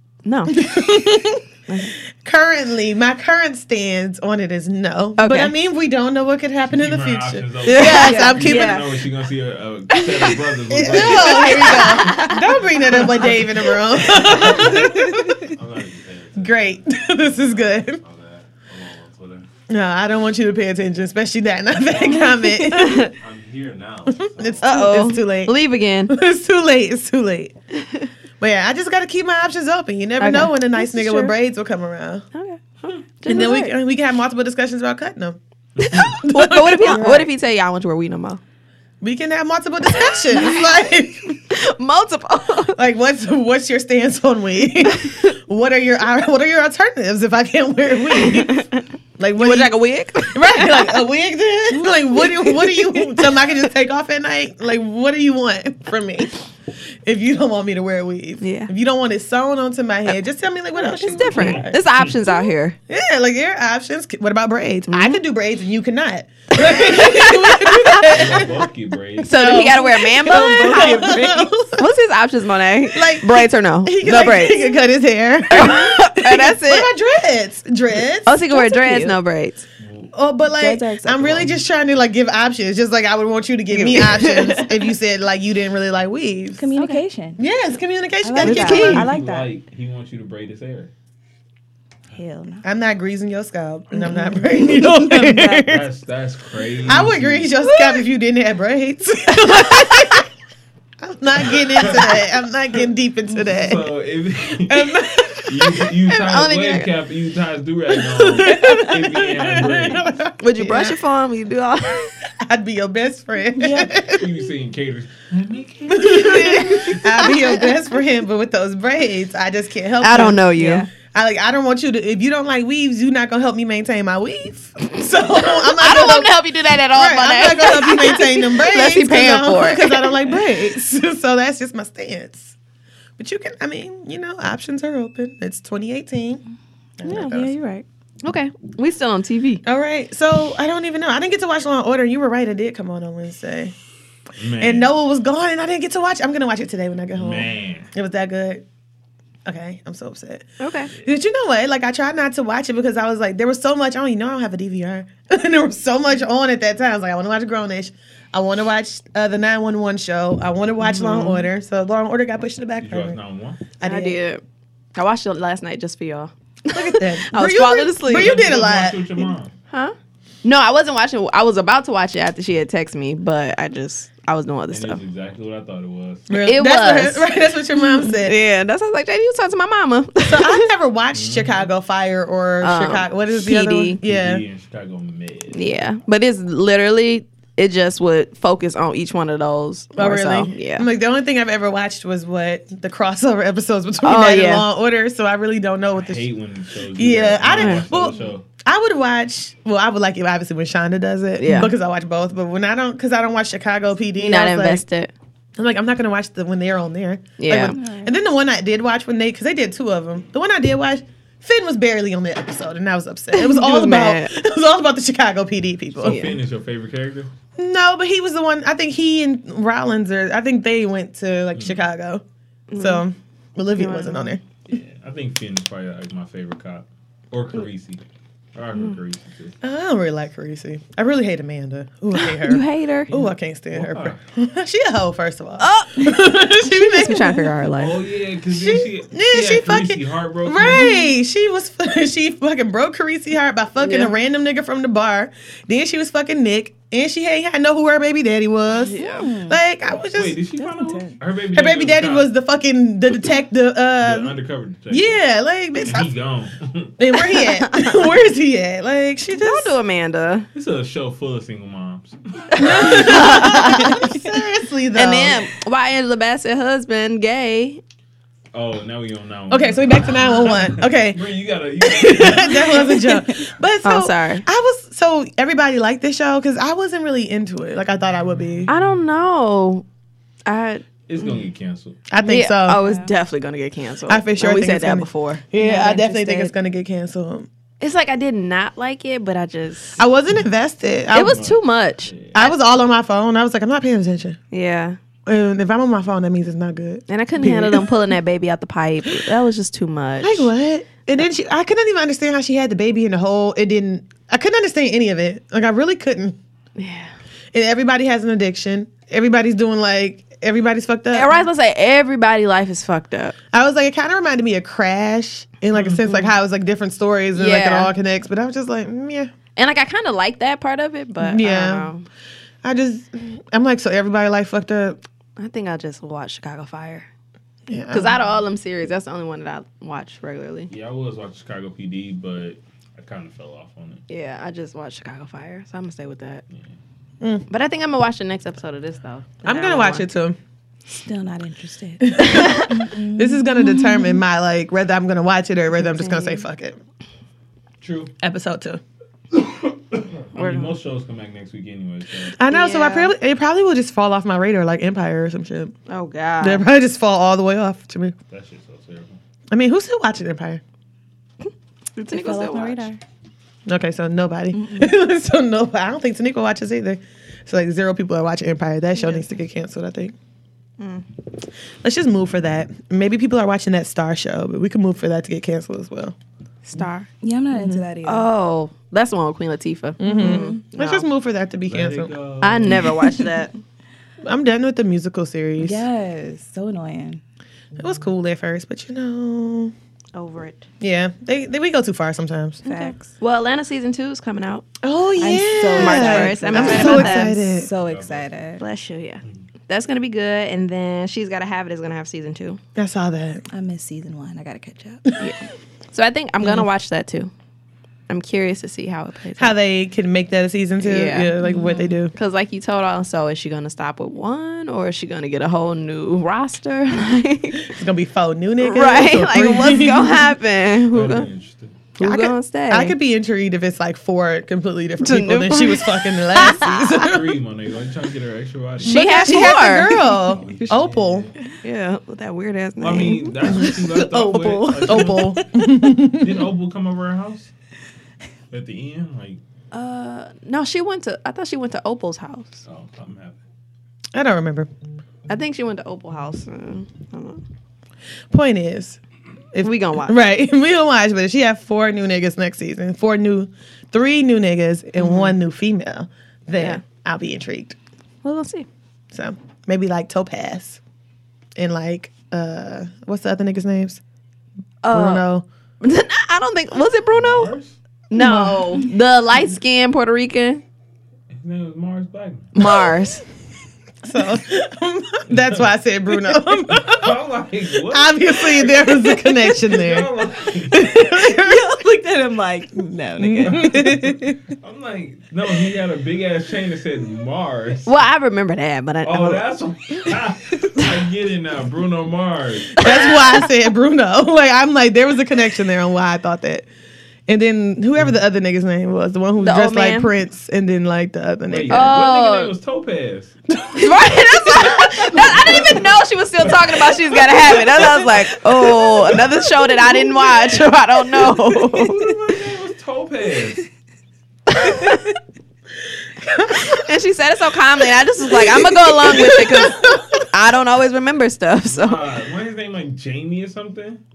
no? Currently, my current stance on it is no. But Okay. I mean, we don't know what could happen in the Keep her future. options open. Yes, I'm You keeping. never know when she's gonna see her uh, set of brothers. Look No, here we go. Don't bring that up with Dave in the room. like. I'm not even paying attention Great, this is good. to all that. I'm on Twitter. No, I don't want you to pay attention, especially that not that comment. I'm here now. it's, too, Uh-oh. it's too late. Leave again. it's too late. It's too late. But yeah, I just got to keep my options open. You never Okay. know when a nice This is nigga with true. braids will come around, Okay. and then we can, we can have multiple discussions about cutting them. What, but what if he, what if he tell you I want to wear weed no more? We can have multiple discussions. like, Multiple. like what's what's your stance on weed? what are your what are your alternatives if I can't wear weed? Like what? do Would you you- like a wig? Right, like a wig. Then, like what? do- What do you? Something I can just take off at night. Like what do you want from me? If you don't want me to wear a weave, Yeah. If you don't want it sewn onto my head, Uh, just tell me like what else. It's you- different. There's options out here. Yeah, like your options. What about braids? I could do braids and you cannot. We could do that. Bulky braids. So he got to wear a man bun. Like, What's his options, Monet? Like- braids or no? he could, No like, braids. he could cut his hair. and that's it. What about dreads? Dreads. Oh, so you can wear Those are dreads, cute. no braids. Oh, but like Dreads are I'm really just trying to like give options. Just like I would want you to give me options if you said like you didn't really like weaves. communication. Yes, communication. I gotta like that. keep I key. like He that. Like, he wants you to braid his hair. Hell no. I'm not greasing your scalp, and I'm not braiding your hair. That's that's crazy. I would grease your scalp if you didn't have braids. I'm not getting into that. I'm not getting deep into that. So if you, you tie only his wave gonna- cap, you tie his do rag on. if he ain't had braids. Would you brush your phone? Would you do all? I'd be your best friend. You seen Caters. I'd be your best friend, but with those braids, I just can't help. I it. don't know you. I like. I don't want you to. If you don't like weaves, you're not gonna help me maintain my weave. So I'm not. I don't gonna, want to help you do that at all, Right, I'm not Monet. gonna help you maintain them braids. Unless he paying for it. because I don't like braids. so that's just my stance. But you can. I mean, you know, options are open. It's 2018. Yeah, yeah, you're right. Okay, we still on TV. All right. So I don't even know. I didn't get to watch Law and Order. You were right. I did come on on Wednesday, Man. and Noah was gone, and I didn't get to watch. it. I'm gonna watch it today when I get home. Man. It was that good. Okay, I'm so upset. Okay, But you know what? Like I tried not to watch it because I was like, there was so much on. You know, I don't have a DVR, and there was so much on at that time. I was like, I want to watch Grownish. I want to watch uh, the 911 show. I want to watch Law and Order. So Law and Order got pushed to the back Did Mm-hmm. you burner. watch 911? I I did. did. I watched it last night just for y'all. Look at that. I was Bri, you- falling asleep. Bri, you did a Watch lot. with your mom. Huh? No, I wasn't watching. I was about to watch it after she had texted me, but I just I was doing other And stuff. that's exactly what I thought it was. It that's was. what, right. That's what your mom said. Yeah, that's how I was like, Jay, you talking to my mama. So I've never watched Chicago Fire or Um, Chicago. What is the other PD. one? Yeah. PD in Chicago Med. yeah, but it's literally it just would focus on each one of those. Oh more really? so. Yeah. I'm like the only thing I've ever watched was what the crossover episodes between Oh, that and yeah. Law and Order. So I really don't know what I the hate when shows. do Yeah, that. I don't didn't- watch the well- show. I would watch. Well, I would like it obviously when Shonda does it. Yeah. Because I watch both, but when I don't, because I don't watch Chicago PD. You're not I was like- invested. I'm like, I'm not gonna watch the when they're on there. Like, Yeah. when- and then the one I did watch when they, because they did two of them. The one I did watch, Finn was barely on the episode, and I was upset. It was all was about. mad. It was all about the Chicago PD people. So Finn is your favorite character? No, but he was the one. I think he and Rollins are. I think they went to like Chicago. So Olivia wasn't on there. Yeah, I think Finn is probably like my favorite cop, or Carisi. Or I could grease it too. I don't really like Carisi. I really hate Amanda. Ooh, I hate her. You hate her. Ooh, I can't stand Why? her. she a hoe, first of all. Oh, she makes Just be trying to figure out her life. Oh yeah, because then she, yeah, she had fucking- Khaleesi heartbroken. Right. She was she fucking broke Carisi heart by fucking Yeah. a random nigga from the bar. Then she was fucking Nick, and she had I know who her baby daddy was. Yeah. Like I was just Wait, did she find out? who- Her baby her baby daddy was a the fucking the detective. cop, the Uh, undercover detective. yeah. Like bitch. And he I- gone. and where he at? where is he at? Like she Don't just do Amanda. this is a show full of single moms. seriously though. And then Um, why is the Bassett husband gay? Oh, now we on that one. okay, so we back to nine one one. Okay. Bree, you gotta. You gotta that was a joke. But so Oh, sorry. I was so everybody liked this show because I wasn't really into it like I thought I would be. I don't know. I it's gonna get canceled. I think yeah, so. Oh, it's definitely gonna get canceled. I for sure And we think said it's that gonna- before. yeah, I Not definitely think interested. it's gonna get canceled. It's like I did not like it, but I just I wasn't invested. I it was too much. I was all on my phone. I was like, I'm not paying attention. Yeah, And if I'm on my phone, that means it's not good. and I couldn't handle them pulling that baby out the pipe. That was just too much. Like what? And then she, I couldn't even understand how she had the baby in the hole. It didn't. I couldn't understand any of it. Like I really couldn't. Yeah. And everybody has an addiction. Everybody's doing like everybody's fucked up. All right, let's say everybody life is fucked up. I was like, it kind of reminded me of Crash in like a sense, like how it's like different stories and like it Mm-hmm. Yeah. all connects. But I was just like, mm, yeah, And like I kind of like that part of it, but yeah. I Yeah. don't know. I just, I'm like, so everybody like fucked up. I think I'll just watch Chicago Fire. Yeah, Because out of all them series, that's the only one that I watch regularly. Yeah, I was watching Chicago PD, but I kind of fell off on it. Yeah, I just watch Chicago Fire, so I'm gonna stay with that. But I think I'm gonna watch the next episode of this though. Mm. I'm gonna watch it too. Still not interested. This is gonna determine my like whether I'm gonna watch it or whether I'm just gonna say Mm-hmm. fuck it. True. Episode two. I mean, most shows come back next week anyway. So. I know, so I Yeah. probably it probably will just fall off my radar like Empire or some shit. Oh God. They'll probably just fall all the way off to me. That shit's so terrible. I mean, who's still watching Empire? Tanika Fell said off my watch. radar. Okay, so nobody. so no, I don't think Tanika watches either. So like zero people are watching Empire. That show needs to get canceled. I think. Mm. Let's just move for that. Maybe people are watching that Star show, but we can move for that to get canceled as well. Star. Yeah, I'm not into that either. Oh, that's the one with Queen Latifah. Mm-hmm. Mm-hmm. Let's just move for that to be Let it canceled. go. I never watched that. I'm done with the musical series. Yes, so annoying. It was cool at first, but you know, Over it. yeah, they, they we go too far sometimes. Facts. Well, Atlanta season two is coming out. Oh yeah, so March excited. first. I'm I'm excited so about that. excited. So excited. Bless you, yeah. That's gonna be good. And then she's gotta have it is gonna have season two. I saw that. I missed season one. I gotta catch up. So I think I'm gonna watch that too. I'm curious to see how it plays How they can make that a season two. Yeah. Yeah, like what they do. Cause like you told us, so is she gonna stop with one, or is she gonna get a whole new roster? Like, It's gonna be four new niggas. right? or Like three. what's gonna happen? Who That'd be gonna, interesting. who I could- gonna stay? I could be intrigued if it's like four completely different To people new than she was fucking the last season. Three, my nigga. I'm trying to get her extra body. She had she four. had the girl, oh, Opal. Yeah, with that weird ass name. I mean, that's what she left off with. Opal, Like, Opal. Didn't Opal come over her house at the end? Like, no, she went to. I thought she went to Opal's house. oh, something happened. I don't remember. I think she went to Opal house. uh, I don't know. Point is, if We gonna watch. right, we don't watch, but if she had four new niggas next season, four new, three new niggas and Mm-hmm. one new female, then I'll be intrigued. Well, we'll see. So maybe like Topaz, and like uh, what's the other niggas' names? Uh, Bruno. I don't think was it Bruno. Mars? No, the light skinned Puerto Rican His name was Mars Blackman. Mars. So that's why I said Bruno. I'm like, what? Obviously, there was a connection there. I'm like, looked at him like, no, nigga. I'm like, no, he had a big ass chain that said Mars. Well, I remember that, but I, I Oh, don't- that's what I get it now, Bruno Mars. That's why I said Bruno. Like I'm like there was a connection there on why I thought that. And then whoever the other nigga's name was, the one who was The dressed old man? like Prince, and then like the other Wait, nigga. What nigga Oh. name was Topaz? Right? That's what, that, I didn't even know she was still talking about she's gotta have it. That's why I was like, oh, another show that I didn't watch. I don't know. His name was Topaz. And she said it so calmly. And I just was like, I'm gonna go along with it because I don't always remember stuff. So Uh, what his name like Jamie or something?